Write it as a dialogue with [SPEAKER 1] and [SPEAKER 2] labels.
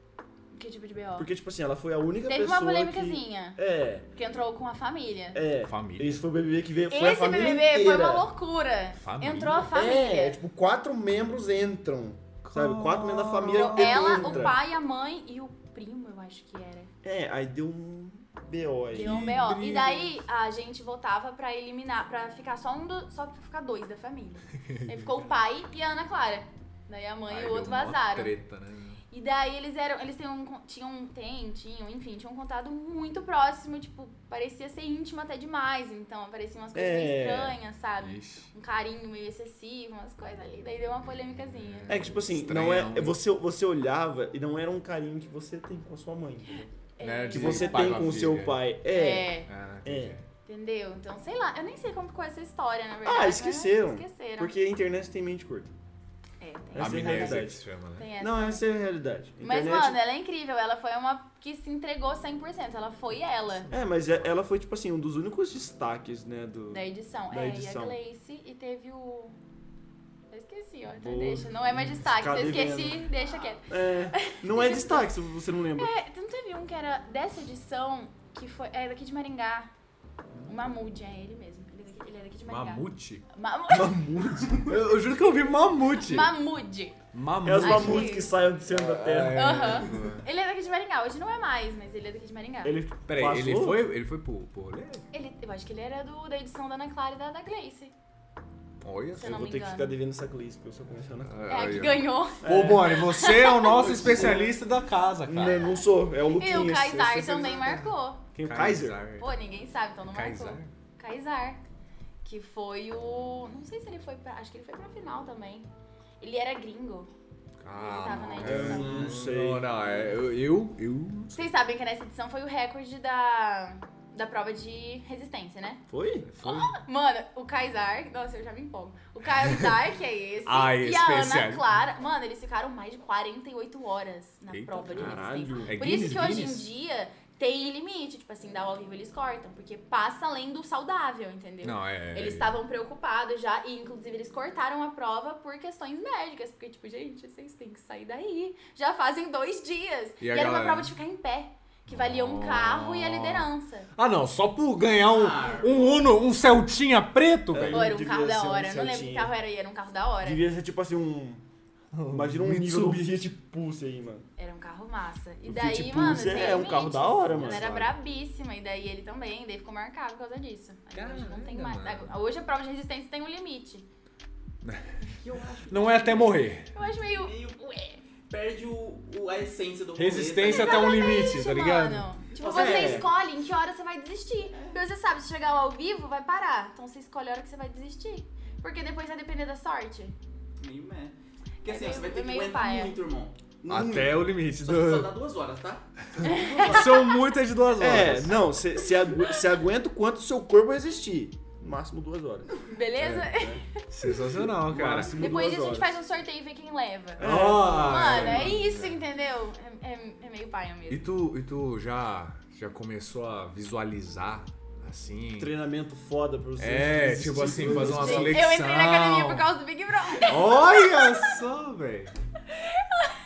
[SPEAKER 1] Que tipo de B.O.?
[SPEAKER 2] Porque, tipo assim, ela foi a única
[SPEAKER 1] Teve
[SPEAKER 2] pessoa
[SPEAKER 1] uma assim.
[SPEAKER 2] que...
[SPEAKER 1] polêmicazinha,
[SPEAKER 2] É,
[SPEAKER 1] que entrou com a família.
[SPEAKER 2] é.
[SPEAKER 3] Família.
[SPEAKER 2] Esse foi o BBB que veio, É, foi a
[SPEAKER 1] Esse
[SPEAKER 2] família
[SPEAKER 1] BBB foi
[SPEAKER 2] inteira.
[SPEAKER 1] uma loucura.
[SPEAKER 3] Família?
[SPEAKER 1] Entrou a
[SPEAKER 2] É,
[SPEAKER 1] família.
[SPEAKER 2] tipo, quatro membros entram, sabe? Quatro membros da família
[SPEAKER 1] ela,
[SPEAKER 2] entra.
[SPEAKER 1] o pai, a mãe e o primo, eu acho que era.
[SPEAKER 2] É, aí deu um BO aí.
[SPEAKER 1] Deu um B.O. E daí a gente votava pra eliminar, pra ficar só um do, só pra ficar dois da família. Aí ficou o pai e a Ana Clara. Daí a mãe
[SPEAKER 3] Aí
[SPEAKER 1] e o
[SPEAKER 3] deu
[SPEAKER 1] outro
[SPEAKER 3] mó
[SPEAKER 1] vazaram.
[SPEAKER 3] Treta, né?
[SPEAKER 1] E daí eles eram, eles tinham, um con- tinham, tem, tinham, enfim, tinham um contato muito próximo, tipo, parecia ser íntimo até demais, então apareciam umas coisas meio
[SPEAKER 2] É.
[SPEAKER 1] estranhas, sabe?
[SPEAKER 3] Ixi.
[SPEAKER 1] Um carinho meio excessivo, umas coisas ali, daí deu uma polêmicazinha.
[SPEAKER 2] É que, tipo assim, não é, você, você olhava e não era um carinho que você tem com a sua mãe. entendeu?
[SPEAKER 1] É.
[SPEAKER 3] Né,
[SPEAKER 2] Que
[SPEAKER 3] de
[SPEAKER 2] você
[SPEAKER 3] pai
[SPEAKER 2] tem
[SPEAKER 3] pra
[SPEAKER 2] com o seu
[SPEAKER 3] filha.
[SPEAKER 2] É, pai. É.
[SPEAKER 3] Ah,
[SPEAKER 2] É.
[SPEAKER 3] entendi.
[SPEAKER 1] Entendeu? Então, sei lá, eu nem sei como ficou essa história, na verdade.
[SPEAKER 2] Ah, esqueceram.
[SPEAKER 1] mas Esqueceram.
[SPEAKER 2] Porque a internet tem mente curta.
[SPEAKER 1] É, tem
[SPEAKER 2] Essa é a
[SPEAKER 3] Amnésia que
[SPEAKER 2] realidade.
[SPEAKER 3] se chama, né?
[SPEAKER 1] Tem essa.
[SPEAKER 2] Não, essa é a realidade. A
[SPEAKER 1] Mas,
[SPEAKER 2] internet-
[SPEAKER 1] mano, ela é incrível. Ela foi uma que se entregou 100%. Ela foi ela
[SPEAKER 2] É, mas é- ela foi, tipo assim, um dos únicos destaques, né, do...
[SPEAKER 1] da edição.
[SPEAKER 2] Da
[SPEAKER 1] é,
[SPEAKER 2] edição.
[SPEAKER 1] e a Gleice. E teve o... Eu esqueci, ó. Então
[SPEAKER 2] Boa.
[SPEAKER 1] deixa. Não é mais destaque. Se eu
[SPEAKER 2] Ficar
[SPEAKER 1] esqueci, deixa quieto.
[SPEAKER 2] É, não é destaque, se você não lembra.
[SPEAKER 1] É, não teve um que era dessa edição, que foi... É daqui de Maringá. O Mamute, é ele mesmo. Ele é daqui, ele é daqui de Maringá.
[SPEAKER 3] Mamute?
[SPEAKER 1] Mamute.
[SPEAKER 3] Eu, eu juro que eu ouvi mamute.
[SPEAKER 1] Mamute.
[SPEAKER 3] Mamute.
[SPEAKER 2] É os
[SPEAKER 1] Acho
[SPEAKER 2] mamutes
[SPEAKER 1] que-
[SPEAKER 2] que saem do centro da terra.
[SPEAKER 1] Aham. Ele é daqui de Maringá. Hoje não é mais, mas ele é daqui de Maringá.
[SPEAKER 2] Ele
[SPEAKER 3] Peraí,
[SPEAKER 2] passou?
[SPEAKER 3] ele foi, ele foi pro, pro rolê?
[SPEAKER 1] Ele- eu acho que ele era do, da edição da Ana Clara e da, da Gleice.
[SPEAKER 3] Olha
[SPEAKER 1] Se eu
[SPEAKER 2] Eu
[SPEAKER 1] não
[SPEAKER 2] vou
[SPEAKER 1] me
[SPEAKER 2] ter que
[SPEAKER 1] engano.
[SPEAKER 2] ficar devendo essa Gleice, porque eu só conheço a
[SPEAKER 3] Ah,
[SPEAKER 2] Ana Clara.
[SPEAKER 1] É a que ganhou.
[SPEAKER 3] Ô, Bonnie, você é o nosso especialista da casa, cara.
[SPEAKER 2] Não, não sou, é o
[SPEAKER 1] E o
[SPEAKER 2] Luquinhas.
[SPEAKER 1] Kaysar também
[SPEAKER 2] né?
[SPEAKER 1] marcou.
[SPEAKER 2] Quem, o Kaiser?
[SPEAKER 1] Pô, ninguém sabe, então não
[SPEAKER 3] Kaysar?
[SPEAKER 1] marcou. Kaysar. Que foi o. Não sei se ele foi pra. Acho que ele foi pra final também. Ele era gringo. tava na edição.
[SPEAKER 3] eu
[SPEAKER 2] Não sei.
[SPEAKER 3] Ah, Não, não, é, eu, eu, eu-
[SPEAKER 1] Vocês sabem que nessa edição foi o recorde da. Da prova de resistência, né?
[SPEAKER 2] Foi?
[SPEAKER 3] Foi?
[SPEAKER 1] Mano, o Kaysar. Nossa, eu já me empolgo. O Kaysar, que é esse.
[SPEAKER 3] Ai,
[SPEAKER 1] e
[SPEAKER 3] especial.
[SPEAKER 1] a Ana Clara. Mano, eles ficaram mais de 48 horas na
[SPEAKER 3] Eita,
[SPEAKER 1] prova de resistência.
[SPEAKER 2] Caralho.
[SPEAKER 3] É
[SPEAKER 1] Por
[SPEAKER 3] Guinness,
[SPEAKER 1] isso que hoje
[SPEAKER 3] Guinness?
[SPEAKER 1] em dia tem limite, tipo assim, da ao vivo eles cortam, porque passa além do saudável, entendeu?
[SPEAKER 3] Não, é.
[SPEAKER 1] Eles estavam preocupados já, e inclusive eles cortaram a prova por questões médicas, porque tipo, gente, vocês têm que sair daí. Já fazem dois dias.
[SPEAKER 3] E
[SPEAKER 1] E,
[SPEAKER 3] a
[SPEAKER 1] era
[SPEAKER 3] galera?
[SPEAKER 1] uma prova de ficar em pé, que valia um carro e a liderança.
[SPEAKER 3] Ah, não, só por ganhar um, um Uno, um Celtinha preto, velho.
[SPEAKER 1] Pô, era um
[SPEAKER 2] devia
[SPEAKER 1] carro da
[SPEAKER 2] ser um
[SPEAKER 1] hora, não lembro que
[SPEAKER 2] Celtinha.
[SPEAKER 1] carro era, e era um carro da hora.
[SPEAKER 2] Devia ser tipo assim um... Imagina um nível do Fiat Pulse aí, mano.
[SPEAKER 1] Era um carro massa. E
[SPEAKER 2] O
[SPEAKER 1] daí,
[SPEAKER 2] Fiat
[SPEAKER 1] mano,
[SPEAKER 2] Pulse é
[SPEAKER 1] sem
[SPEAKER 2] um carro
[SPEAKER 1] limites.
[SPEAKER 2] da hora, mano.
[SPEAKER 1] Ela era brabíssima, e daí ele também, daí ficou marcado por causa disso. Aí hoje não tem mais.
[SPEAKER 3] Caramba, mano.
[SPEAKER 1] Ah, Hoje a prova de resistência tem um limite.
[SPEAKER 3] Não é até morrer.
[SPEAKER 1] Eu acho meio.
[SPEAKER 4] Meio-
[SPEAKER 1] Ué,
[SPEAKER 4] Perde o, o- a essência do rolê,
[SPEAKER 3] Resistência até um limite, tá ligado?
[SPEAKER 1] mano. Tipo,
[SPEAKER 2] Nossa,
[SPEAKER 1] você
[SPEAKER 2] é.
[SPEAKER 1] escolhe em que hora você vai desistir. Porque você sabe, se chegar ao vivo, vai parar. Então você escolhe a hora que você vai desistir. Porque depois vai depender da sorte.
[SPEAKER 4] Meio meh. Porque
[SPEAKER 1] É
[SPEAKER 4] assim,
[SPEAKER 1] meio-
[SPEAKER 4] você vai ter que
[SPEAKER 1] É meio
[SPEAKER 4] aguentar
[SPEAKER 1] paia.
[SPEAKER 4] muito, irmão.
[SPEAKER 3] Até o limite.
[SPEAKER 4] Só, só
[SPEAKER 3] Do...
[SPEAKER 4] dá duas horas, tá?
[SPEAKER 3] São muitas de duas
[SPEAKER 2] É,
[SPEAKER 3] horas.
[SPEAKER 2] não, você agu cê aguenta o quanto seu corpo resistir. No máximo duas horas.
[SPEAKER 1] Beleza?
[SPEAKER 3] Sensacional, cara.
[SPEAKER 2] Máximo
[SPEAKER 1] Depois
[SPEAKER 2] É, duas
[SPEAKER 1] disso a gente
[SPEAKER 2] horas.
[SPEAKER 1] faz um sorteio e vê quem leva.
[SPEAKER 2] É.
[SPEAKER 3] Ah,
[SPEAKER 1] Mano, é isso, entendeu? É, é- é meio paia
[SPEAKER 3] E
[SPEAKER 1] mesmo.
[SPEAKER 3] tu, e tu já, já começou a visualizar, assim?
[SPEAKER 2] Treinamento foda pra você.
[SPEAKER 3] É, tipo assim, fazer uma
[SPEAKER 1] Gente,
[SPEAKER 3] flexão.
[SPEAKER 1] eu entrei na academia por causa do Big Brother.
[SPEAKER 3] Olha só, velho.